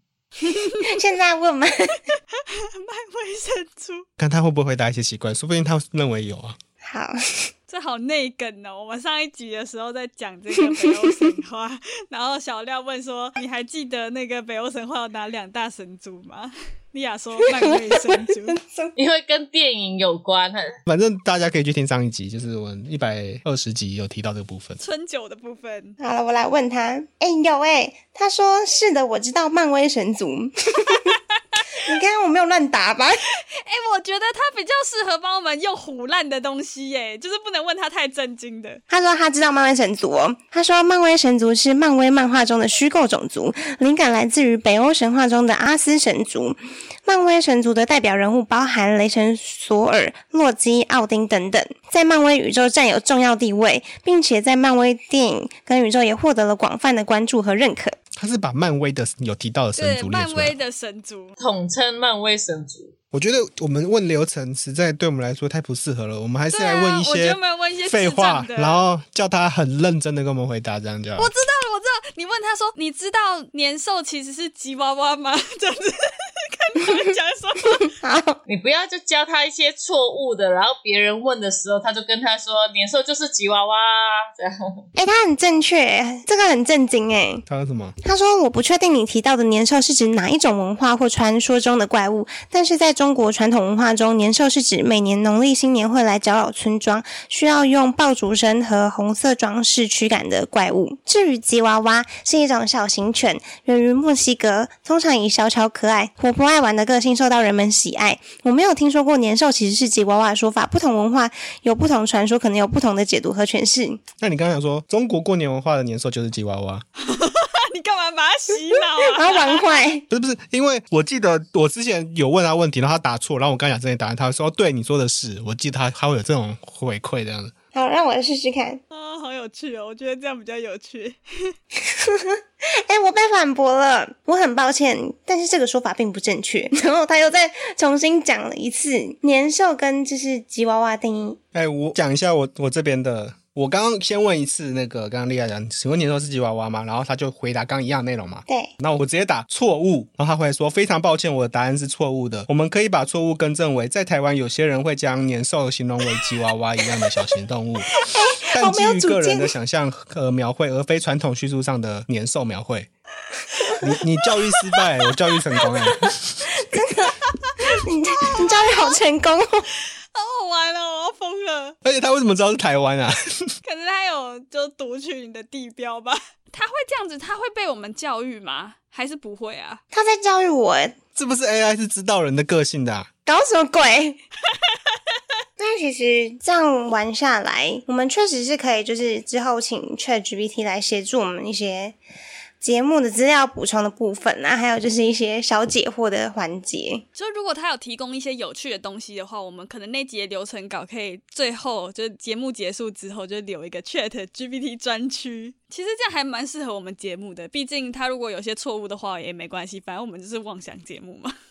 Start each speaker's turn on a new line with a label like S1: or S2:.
S1: 现在问
S2: 卖
S1: 吗？
S2: 卫生猪，
S3: 看他会不会回答一些奇怪，说不定他认为有啊。
S1: 好，
S2: 这好内梗哦。我们上一集的时候在讲这个北欧神话， 然后小廖问说：“你还记得那个北欧神话有哪两大神族吗？”莉亚说：“卖卫生猪。”
S4: 因为跟电影有关，很
S3: 反正大家可以去听上一集，就是我们一百二十集有提到这个部分。
S2: 春酒的部分，
S1: 好了，我来问他。哎、有哎、他说是的，我知道漫威神族。 你看我没有乱答吧？
S2: 哎、我觉得他比较适合帮我们用胡烂的东西耶，就是不能问他太震惊的。
S1: 他说他知道漫威神族哦。他说漫威神族是漫威漫画中的虚构种族，灵感来自于北欧神话中的阿斯神族。漫威神族的代表人物包含雷神索尔、洛基、奥丁等等，在漫威宇宙占有重要地位，并且在漫威电影跟宇宙也获得了广泛的关注和认可。
S3: 他是把漫威的有提到的神
S2: 对
S3: 族列
S2: 漫
S3: 出
S2: 威
S3: 来。
S2: 的神族，啊
S4: 统称漫威神族。
S3: 我觉得我们问流程实在对我们来说太不适合了，我们还是
S2: 对啊
S3: 来问一
S2: 我觉
S3: 些
S2: 得我们问一些
S3: 废话
S2: 智障，的
S3: 然后叫他很认真的跟我们回答，这样就好
S2: 我。知道了，我知道。你问他说，你知道年兽其实是吉娃娃吗？ 这样子，看他们讲什么。
S4: 你不要就教他一些错误的，然后别人问的时候，他就跟他说年兽就是吉娃娃啊这样。
S1: 哎、他很正确，这个很震惊哎。
S3: 他说什么？
S1: 他说：“我不确定你提到的年兽是指哪一种文化或传说中的怪物，但是在中国传统文化中，年兽是指每年农历新年会来搅扰村庄，需要用爆竹声和红色装饰驱赶的怪物。至于吉娃娃，是一种小型犬，源于墨西哥，通常以小巧可爱、活泼爱玩的个性受到人们喜爱。我没有听说过年兽其实是吉娃娃的说法，不同文化有不同传说，可能有不同的解读和诠释。
S3: 那你刚才说中国过年文化的年兽就是吉娃娃，
S2: 你干嘛把他洗脑
S1: 然
S2: 啊？
S1: 后玩坏，
S3: 不是不是？因为我记得我之前有问他问题，然后他答错，然后我刚讲这些答案，他会说哦对你说的是，我记得他他会有这种回馈这样子。
S1: 好，让我试试看。”
S2: 啊，好有趣哦！我觉得这样比较有趣。
S1: 哎、我被反驳了，我很抱歉，但是这个说法并不正确。 然后他又再重新讲了一次年兽跟就是吉娃娃定义。
S3: 哎，我讲一下我我这边的，我刚刚先问一次那个刚刚丽亚讲，请问年兽是吉娃娃吗？然后他就回答刚刚一样的内容嘛。
S1: 对，
S3: 那我直接打错误，然后他会说非常抱歉，我的答案是错误的。我们可以把错误更正为，在台湾有些人会将年兽形容为吉娃娃一样的小型动物，但基于个人的想象和描绘，而非传统叙述上的年兽描绘。你你教育失败，我教育成功哎！
S1: 你你教育好成功哦，
S2: 好好玩哦，我要疯了。
S3: 而且他为什么知道是台湾啊？
S2: 可能他有就读取你的地标吧？他会这样子，他会被我们教育吗？还是不会啊？
S1: 他在教育我耶，
S3: 是不是 AI 是知道人的个性的、啊？
S1: 搞什么鬼？ 那其实这样玩下来，我们确实是可以，就是之后请 ChatGPT 来协助我们一些节目的资料补充的部分啊，还有就是一些小解惑的环节。
S2: 就如果他有提供一些有趣的东西的话，我们可能那集的流程稿可以最后就是节目结束之后就留一个 Chat GPT 专区。其实这样还蛮适合我们节目的，毕竟他如果有些错误的话也没关系，反正我们就是妄想节目嘛。